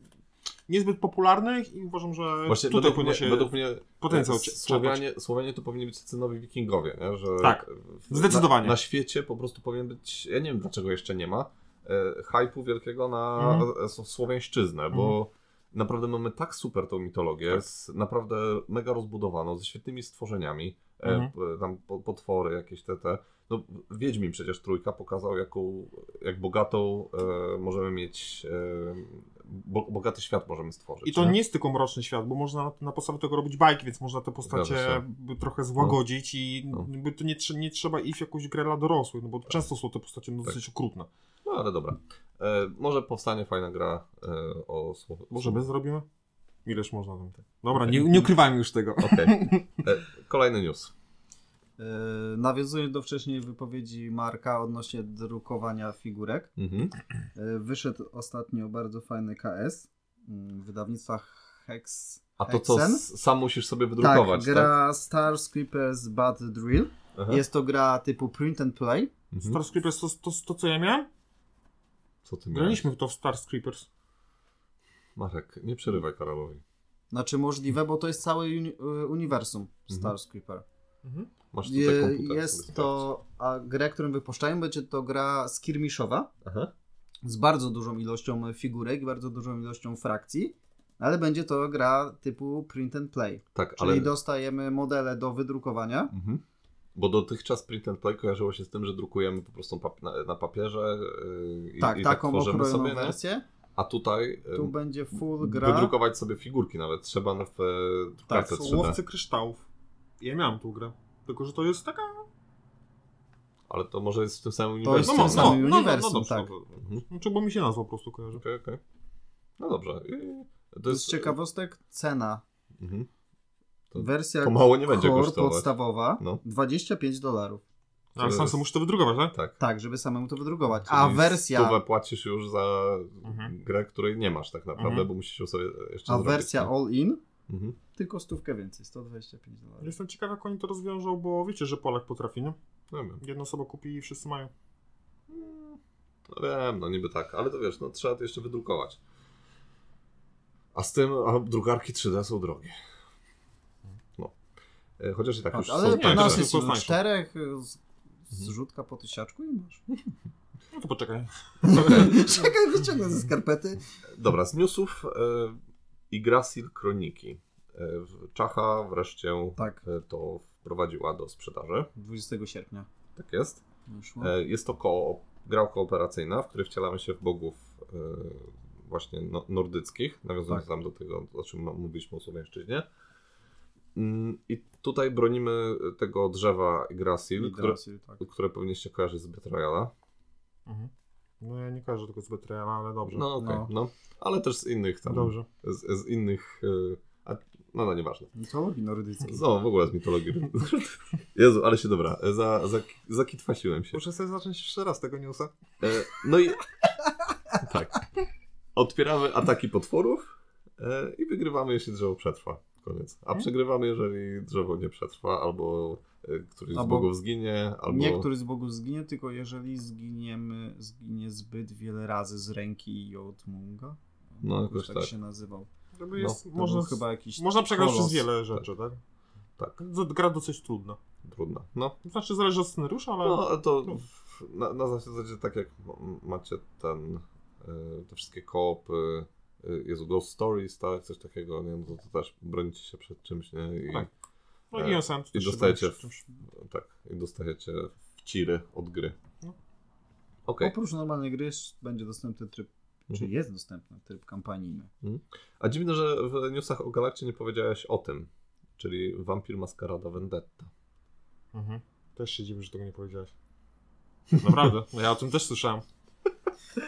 niezbyt popularnych i uważam, E, że Właśnie tutaj według powinno mnie, się według mnie potencjał e, cie- Słowianie, Słowianie to powinni być tacy nowi wikingowie, nie? Że Tak, w- zdecydowanie. Na, na świecie po prostu powinien być, ja nie wiem dlaczego jeszcze nie ma, e, hypu wielkiego na Mhm. e, s- słowiańszczyznę, bo naprawdę mamy tak super tą mitologię, z naprawdę mega rozbudowaną, ze świetnymi stworzeniami, e, Mhm. p- tam po- potwory jakieś te, te. No, Wiedźmin przecież trójka pokazał, jaką, jak bogatą e, możemy mieć, e, bo, bogaty świat możemy stworzyć. I to nie? nie jest tylko mroczny świat, bo można na, na podstawie tego robić bajki, więc można te Zgadza postacie się. by trochę złagodzić i No. by to nie, trze- nie trzeba iść w jakąś grę dla dorosłych, no bo często są te postacie no, Tak. dosyć okrutne. No ale dobra. E, może powstanie fajna gra e, o słowo. Może my zrobimy? Ileż można tam tak. Dobra, Okej. Mhm. nie, nie ukrywajmy już tego. Okej. E, Kolejny news. Yy, nawiązując do wcześniej wypowiedzi Marka odnośnie drukowania figurek, Mhm. yy, wyszedł ostatnio bardzo fajny KS yy, wydawnictwa Hex. A to co, Hexen? s- sam musisz sobie Tak, wydrukować, tak? gra Star Scrippers Bad Drill. Aha. Jest to gra typu print and play. Mhm. Star Creepers to, to, to co ja miałem? Co ty miałeś? Graliśmy w to w Star Creepers. Marek, nie przerywaj Karolowi. Znaczy możliwe, bo to jest całe uni y, uniwersum Mhm. Star Scripper. Masz tutaj Je, komputer. jest sobie to a grę, którą wypuszczają, będzie to gra skirmiszowa sprawdź. Aha. z bardzo dużą ilością figurek, i bardzo dużą ilością frakcji, ale będzie to gra typu print and play. Tak, Czyli ale... dostajemy modele do wydrukowania. Mhm. Bo dotychczas print and play kojarzyło się z tym, że drukujemy po prostu pap na, na papierze y, i, tak, i tak taką tworzymy okrojoną sobie, nie? wersję. a tutaj y, Tu będzie full gra. wydrukować sobie figurki nawet trzeba na- w e, Tak, drukarce są 3D. łowcy kryształów. Ja miałem tą grę. Tylko, że to jest taka... Ale to może jest w tym samym To jest w uniwersum. tym nie? samym uniwersum, tak. No, Mhm. Znaczy, bo mi się nazwa po prostu kojarzy. Okej, okej. No dobrze. I- To jest ciekawostek, cena. Mhm. To- Wersja e, To mało nie będzie core kosztować. podstawowa No. 25 dolarów. Ale sam sobie musisz to wydrukować, tak? Tak. Tak, żeby samemu to wydrukować. Czyli A wersja, Stówę płacisz już za Mhm. grę, której nie masz tak naprawdę, Mhm. bo musisz ją sobie jeszcze a zrobić, wersja nie? all-in, Mhm. tylko stówkę więcej, 125 dolarów. Jestem ciekaw, jak oni to rozwiążą, bo wiecie, że Polak potrafi, nie? No wiem. Jedna osoba kupi i wszyscy mają. No wiem, no niby tak, ale to wiesz, no trzeba to jeszcze wydrukować. A z tym, a drukarki 3D są drogie. No. E, Chociaż i tak już Patrz, są tańsze, ale po tańsze. Mhm. nas są jest ilu? tańsze. czterech, y, z- zrzutka po tysiaczku i masz. No to poczekaj. Czekaj, wyciągnę ze skarpety. Dobra, z newsów e, Yggdrasil Kroniki. E, w- Czacha wreszcie Tak, e, to wprowadziła do sprzedaży. 20 sierpnia Tak jest. wyszło. E, Jest to ko- gra kooperacyjna, w której wcielamy się w bogów e, właśnie no- nordyckich, nawiązując Tak. tam do tego, o czym mówiliśmy o Słowiańszczyźnie. Mm, I tutaj bronimy tego drzewa Grasil, które, Yggdrasil, tak. które powinniście kojarzyć z Betrayala. Mhm. No ja nie kojarzę tylko z Betrayala, ale dobrze. No okej, No. no. Ale też z innych tam, Dobrze. z, z innych, e, a, no no nieważne. Mitologii nordyckiej. No, w ogóle z mitologii. Jezu, ale się dobra, za, za, zakitwasiłem się. Muszę sobie zacząć jeszcze raz tego newsa. E, No i tak. Odpieramy ataki potworów e, i wygrywamy, jeśli drzewo przetrwa. Koniec. A Tak? Mhm. przegrywamy, jeżeli drzewo nie przetrwa, albo e, któryś z Albo- bogów zginie, albo. Nie który z bogów zginie, tylko jeżeli zginiemy, zginie zbyt wiele razy z ręki Jotmunga. No, Jakoś jakoś tak, tak. się nazywał. Żeby No, jest, To można, był chyba jakiś można przegrać kolos. przez wiele rzeczy, tak? Tak, Z- Gra dosyć trudna. trudno. No, Znaczy zależy od scenariusza, ale... no ale to No. w- na, na zasadzie tak jak m- macie ten, e, te wszystkie koopy, e, Jezu, Ghost Stories, tak, coś takiego, nie wiem, to, to też bronicie się przed czymś, nie? I, Tak. No E, i Innocent też się dostajecie bawi przy czymś. tak, i dostajecie w ciry od gry. No. Okej. Oprócz normalnej gry będzie dostępny tryb, czy Mhm. jest dostępny tryb kampanijny. A dziwne, że w newsach o Galakcie nie powiedziałeś o tym, czyli Vampir Maskarada Vendetta. Mhm. Też się dziwię, że tego nie powiedziałeś. Naprawdę, no ja o tym też słyszałem.